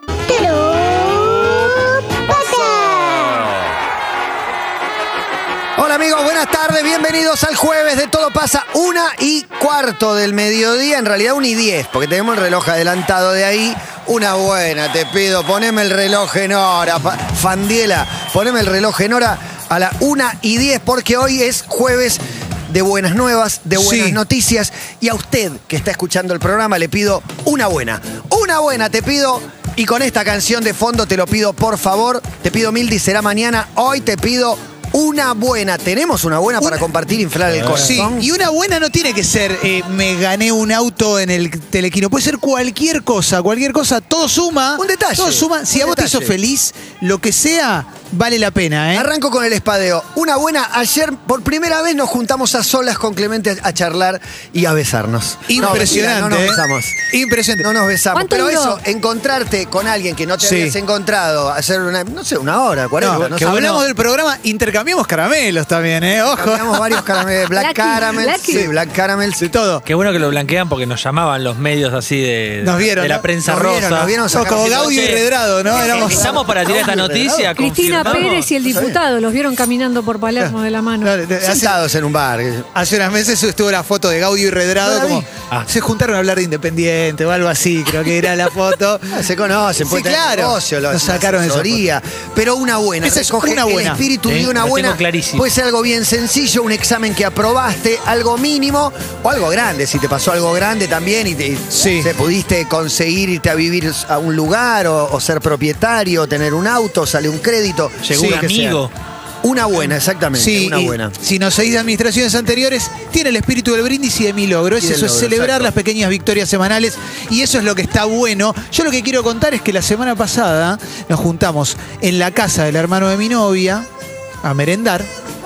Hola amigos, buenas tardes, bienvenidos al jueves de Todo Pasa, una y cuarto del mediodía, en realidad una y diez, porque tenemos el reloj adelantado de ahí. Una buena, te pido, poneme el reloj en hora, Fa- Fandiela, poneme el reloj en hora a la una y diez, porque hoy es jueves de buenas nuevas, de buenas Sí. noticias, y a usted que está escuchando el programa le pido una buena, una buena te pido, y con esta canción de fondo te lo pido por favor, te pido Mildi, será mañana, hoy te pido una buena, tenemos una buena para Una- Ah. compartir, inflar el Sí, corazón. y una buena no tiene que ser eh, me gané un auto en el telequino. Puede ser cualquier cosa, cualquier cosa. Todo suma. Un detalle, Todo suma. Si un a vos te detalle. hizo feliz, lo que sea, vale la pena, ¿eh? Arranco con el espadeo. Una buena, ayer por primera vez nos juntamos a solas con Clemente a charlar y a besarnos. Impresionante. No, mentira, ¿eh? no nos besamos. Impresionante. No nos besamos. ¿Cuánto Pero duró? eso, encontrarte con alguien que no te Sí. habías encontrado, hacer una, no sé, una hora, 40, No, no que sé, hablamos no. del programa, intercambiamos caramelos también, ¿eh? Ojo. Hablamos varios caramel, Black Lucky, Caramel. Lucky. Sí, Black Caramel. De todo. Qué bueno que lo blanquean porque nos llamaban los medios así de, Nos vieron, de la ¿no? prensa Nos rosa. vieron, nos vieron Somos como Diciendo, Gaudio y "Che, Redrado, ¿no? Éramos- Estamos para tirar esta noticia. Cristina ¿confirmamos?". Pérez y el diputado los vieron caminando por Palermo de la mano. Claro, de- hace, Sentados en un bar. hace unas meses estuvo la foto de Gaudio y Redrado No la vi. como Ah. se juntaron a hablar de Independiente o algo así, creo que era la foto. Ah, Se conocen, Sí, pueden tener claro. negocio, lo- Nos la sacaron esa asesoría, pero una buena. Esa es Recoge una buena. El espíritu Sí, de una lo buena. tengo clarísimo. Puede ser algo bien sencillo, un examen que aprobaste, algo mínimo o algo grande. Si te pasó algo grande también y te y, Sí. no sé, pudiste conseguir irte a vivir a un lugar o, o ser propietario, tener un auto, sale un crédito. Llegó lo un que sea. amigo. Una buena, exactamente. Sí, una y buena. si nos seguís de administraciones anteriores, tiene el espíritu del brindis y de mi logro. Es Y del eso, es logro, celebrar exacto. las pequeñas victorias semanales y eso es lo que está bueno. Yo lo que quiero contar es que la semana pasada nos juntamos en la casa del hermano de mi novia a merendar